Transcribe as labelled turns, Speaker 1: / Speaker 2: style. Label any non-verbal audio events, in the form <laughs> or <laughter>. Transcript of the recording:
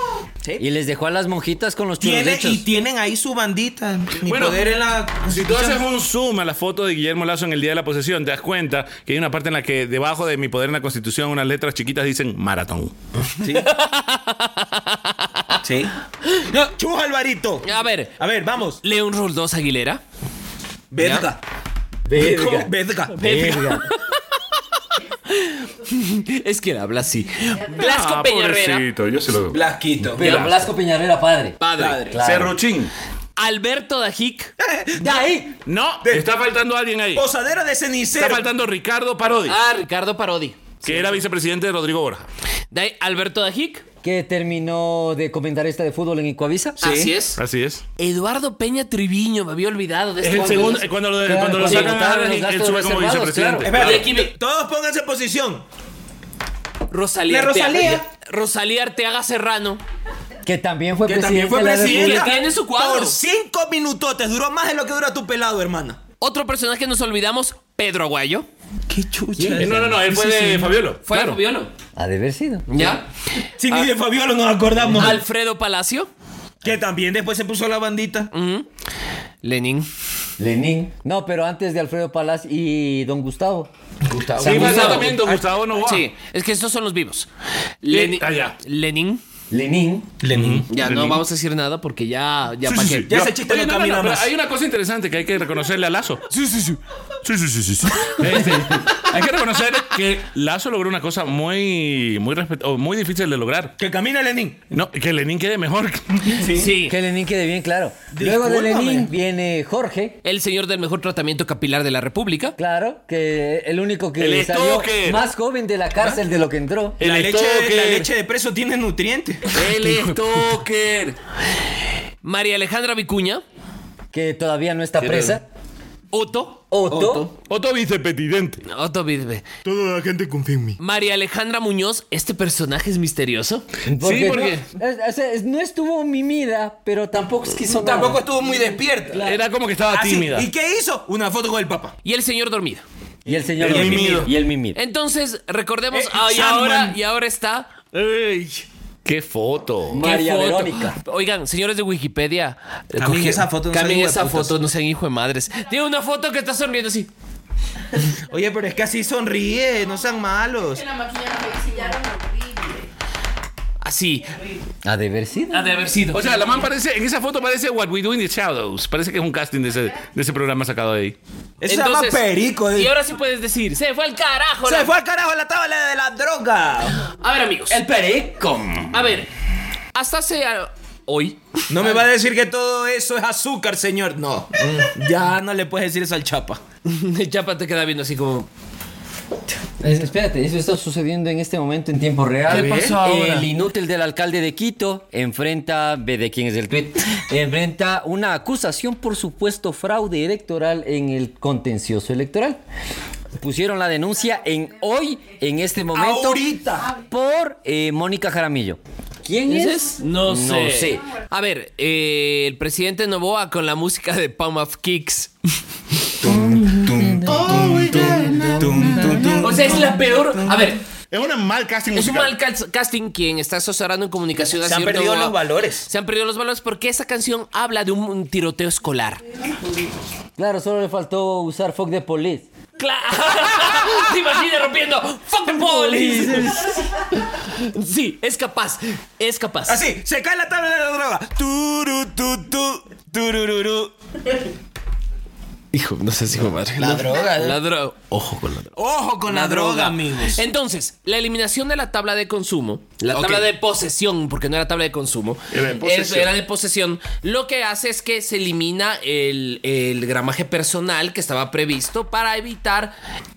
Speaker 1: Sí.
Speaker 2: Y les dejó a las monjitas con los chulos
Speaker 1: Tiene,
Speaker 2: hechos.
Speaker 1: y tienen ahí su bandita. Mi
Speaker 3: Bueno,
Speaker 1: poder en la.
Speaker 3: Si tú haces un zoom a la foto de Guillermo Lazo en el día de la posesión, te das cuenta que hay una parte en la que debajo de mi poder en la Constitución unas letras chiquitas dicen maratón.
Speaker 1: Sí. sí. Chuja, Alvarito.
Speaker 4: A ver,
Speaker 1: A ver, vamos.
Speaker 4: León Roldós Aguilera. <laughs>
Speaker 1: Vedga. ¿Cómo? Vedga.
Speaker 2: Verga.
Speaker 4: Es que él habla así. Blasco
Speaker 3: Ah,
Speaker 4: Peña Herrera.
Speaker 3: pobrecito, yo se lo
Speaker 1: Blasquito.
Speaker 2: Pero Blasco Piñarera padre.
Speaker 4: Padre.
Speaker 1: Padre.
Speaker 2: Claro.
Speaker 3: Cerruchín.
Speaker 4: Alberto Dajic.
Speaker 2: De ahí.
Speaker 3: No, está faltando alguien ahí.
Speaker 1: Posadera de
Speaker 3: Está
Speaker 1: cenicero.
Speaker 3: faltando Ricardo Parodi,
Speaker 4: Ah, Ricardo Parodi.
Speaker 3: que era vicepresidente de Rodrigo Borja.
Speaker 4: De ahí, Alberto Dajic.
Speaker 2: Que terminó de comentarista de fútbol en Icoavisa.
Speaker 4: Así es.
Speaker 3: Así es.
Speaker 4: Eduardo Peña Triviño, me había olvidado de
Speaker 3: Es
Speaker 4: este
Speaker 3: el
Speaker 4: hombre.
Speaker 3: segundo, eh, cuando lo, cuando lo
Speaker 2: cuando
Speaker 3: sacan a
Speaker 2: votaron los
Speaker 3: Dajic, él
Speaker 2: gastos
Speaker 3: sube como
Speaker 2: reservados,
Speaker 3: vicepresidente. Eh,
Speaker 2: claro.
Speaker 1: Espérate,
Speaker 4: Y aquí me-
Speaker 1: Todos pónganse en posición.
Speaker 4: Rosalía.
Speaker 1: La
Speaker 4: Arteaga.
Speaker 1: Rosalía.
Speaker 4: Rosalía Arteaga Serrano.
Speaker 2: Que también fue
Speaker 1: Que
Speaker 2: presidente.
Speaker 1: también fue
Speaker 2: de la
Speaker 1: presidente.
Speaker 4: República. Que tiene su cuadro.
Speaker 1: Por cinco minutotes. Duró más de lo que dura tu pelado, hermana.
Speaker 4: Otro personaje que nos olvidamos, Pedro Aguayo.
Speaker 1: Qué chucha.
Speaker 3: Eh, No, no, no, él fue de Fabiolo.
Speaker 4: Fue
Speaker 3: claro.
Speaker 4: Rubiolo.
Speaker 2: República. Ha de haber sido.
Speaker 4: ¿Ya?
Speaker 1: Si ni de Fabiolo nos acordamos.
Speaker 4: Alfredo Palacio.
Speaker 1: Que también después se puso la bandita.
Speaker 4: Lenin.
Speaker 2: Lenin. No, pero antes de Alfredo Palaz y don Gustavo. Gustavo.
Speaker 3: Sí,
Speaker 4: Gustavo.
Speaker 3: falta también don Gustavo Novoa.
Speaker 4: Sí, es que estos son los vivos. Lenin.
Speaker 3: Oh, ah, ya.
Speaker 4: Lenin.
Speaker 2: Lenin.
Speaker 1: Lenin.
Speaker 4: Ya no vamos a decir nada porque ya, ya
Speaker 3: Sí,
Speaker 4: pa'
Speaker 3: sí,
Speaker 4: qué.
Speaker 3: sí.
Speaker 1: Ya ese chiste
Speaker 3: Oye,
Speaker 1: no camina
Speaker 3: pero
Speaker 1: más.
Speaker 3: Hay una cosa interesante que hay que reconocerle a Lazo. Sí, sí, sí. Sí, sí, sí, sí. Este, <laughs> hay que reconocer que Lazo logró una cosa muy, muy, respet- o muy difícil de lograr.
Speaker 1: Que camina Lenin.
Speaker 3: No, que Lenin quede mejor.
Speaker 4: Sí.
Speaker 2: Que Lenin quede bien claro. Luego de
Speaker 1: Discúlpame.
Speaker 2: Lenin viene Jorge.
Speaker 4: El señor del mejor tratamiento capilar de la República.
Speaker 2: Claro, que el único que
Speaker 3: El
Speaker 2: salió
Speaker 3: stalker.
Speaker 2: más joven de la cárcel de lo que entró.
Speaker 1: La
Speaker 3: El
Speaker 1: leche,
Speaker 3: estoque.
Speaker 1: la leche de preso tiene nutrientes.
Speaker 4: <laughs> El Stoker. María Alejandra Vicuña.
Speaker 2: Que todavía no está presa.
Speaker 4: Otto.
Speaker 2: Otto.
Speaker 3: <laughs> Otro vicepresidente.
Speaker 4: Otto Bidbe.
Speaker 3: Toda la gente confía en mí.
Speaker 4: María Alejandra Muñoz. Este personaje es misterioso.
Speaker 2: Porque
Speaker 3: Sí, porque
Speaker 2: No, es- o sea, es- no estuvo mimida, pero tampoco es que hizo nada.
Speaker 1: Tampoco estuvo muy despierta.
Speaker 3: era como que estaba
Speaker 1: Así,
Speaker 3: tímida.
Speaker 1: Ah, ¿Y qué hizo? Una foto con el Papa.
Speaker 4: Y el señor dormido.
Speaker 2: Y el señor.
Speaker 3: El mimido.
Speaker 2: Y el mimido.
Speaker 4: Entonces, recordemos.
Speaker 1: Eh,
Speaker 4: ah, y,
Speaker 1: Sandman.
Speaker 4: ahora, y ahora está.
Speaker 3: ¡Qué foto!
Speaker 4: ¡Qué
Speaker 2: María
Speaker 4: foto!
Speaker 2: Verónica.
Speaker 4: Oigan, señores de Wikipedia, eh,
Speaker 1: Cambien
Speaker 4: coge-
Speaker 1: esa foto, no sean
Speaker 4: cambien
Speaker 1: hijo de
Speaker 4: esa
Speaker 1: putas.
Speaker 4: foto, no sean hijo de madres. Tiene una foto que está sonriendo así.
Speaker 1: Oye, pero es que así sonríe, no sean malos.
Speaker 5: Que la maquilla me maquillaron horrible.
Speaker 4: Así.
Speaker 2: Ha de haber sido.
Speaker 4: Ha de haber sido.
Speaker 3: O sea, la man parece, en esa foto parece What We Do in the Shadows. Parece que es un casting de ese, de ese programa sacado de ahí.
Speaker 1: Eso
Speaker 4: Entonces-
Speaker 1: se llama perico. eh.
Speaker 4: Y ahora sí puedes decir, se fue al carajo. la-
Speaker 1: Se fue al carajo la tabla de la droga.
Speaker 4: A ver, amigos.
Speaker 2: El perico.
Speaker 4: A ver. Hasta hace ah, <laughs> hoy. <laughs>
Speaker 1: No me va a decir que todo eso es azúcar, señor. No. Mm, Ya no le puedes decir eso al chapa.
Speaker 4: El Chapa te queda viendo así como.
Speaker 2: Es- espérate, eso está sucediendo en este momento en tiempo real.
Speaker 4: ¿Qué pasó ahora?
Speaker 2: El inútil del alcalde de Quito enfrenta, ve de quién es el tweet, <laughs> enfrenta una acusación por supuesto fraude electoral en el contencioso electoral. Pusieron la denuncia en hoy, en este momento,
Speaker 1: Ahorita.
Speaker 2: por eh, Mónica Jaramillo. ¿Quién es?
Speaker 4: No sé.
Speaker 2: No sé.
Speaker 4: A ver, eh, el presidente Novoa con la música de Palm of Kicks. O sea, es la peor. A ver,
Speaker 3: Es un mal casting
Speaker 4: es un
Speaker 3: musical.
Speaker 4: mal cas- casting quien está asesorando en comunicación. al
Speaker 1: Se han
Speaker 4: señor
Speaker 1: perdido
Speaker 4: Novoa.
Speaker 1: los valores.
Speaker 4: Se han perdido los valores porque esa canción habla de un, un tiroteo escolar.
Speaker 2: Claro, solo le faltó usar fuck de police.
Speaker 4: Claro. <laughs> Te imaginas rompiendo. ¡Fuck the police! Sí, es capaz. Es capaz.
Speaker 1: Así, se cae la tabla de la droga. Turu, tu, tu, turururu.
Speaker 4: Hijo, no sé si fue madre.
Speaker 2: La
Speaker 4: No.
Speaker 2: droga, ¿eh?
Speaker 4: La droga. Ojo con la droga.
Speaker 1: Ojo con la, droga, amigos.
Speaker 4: Entonces, la eliminación de la tabla de consumo, la
Speaker 1: Ok.
Speaker 4: tabla de posesión, porque no era tabla de consumo,
Speaker 3: Era de
Speaker 4: es-
Speaker 3: posesión.
Speaker 4: era de posesión, lo que hace es que se elimina el, el gramaje personal que estaba previsto para evitar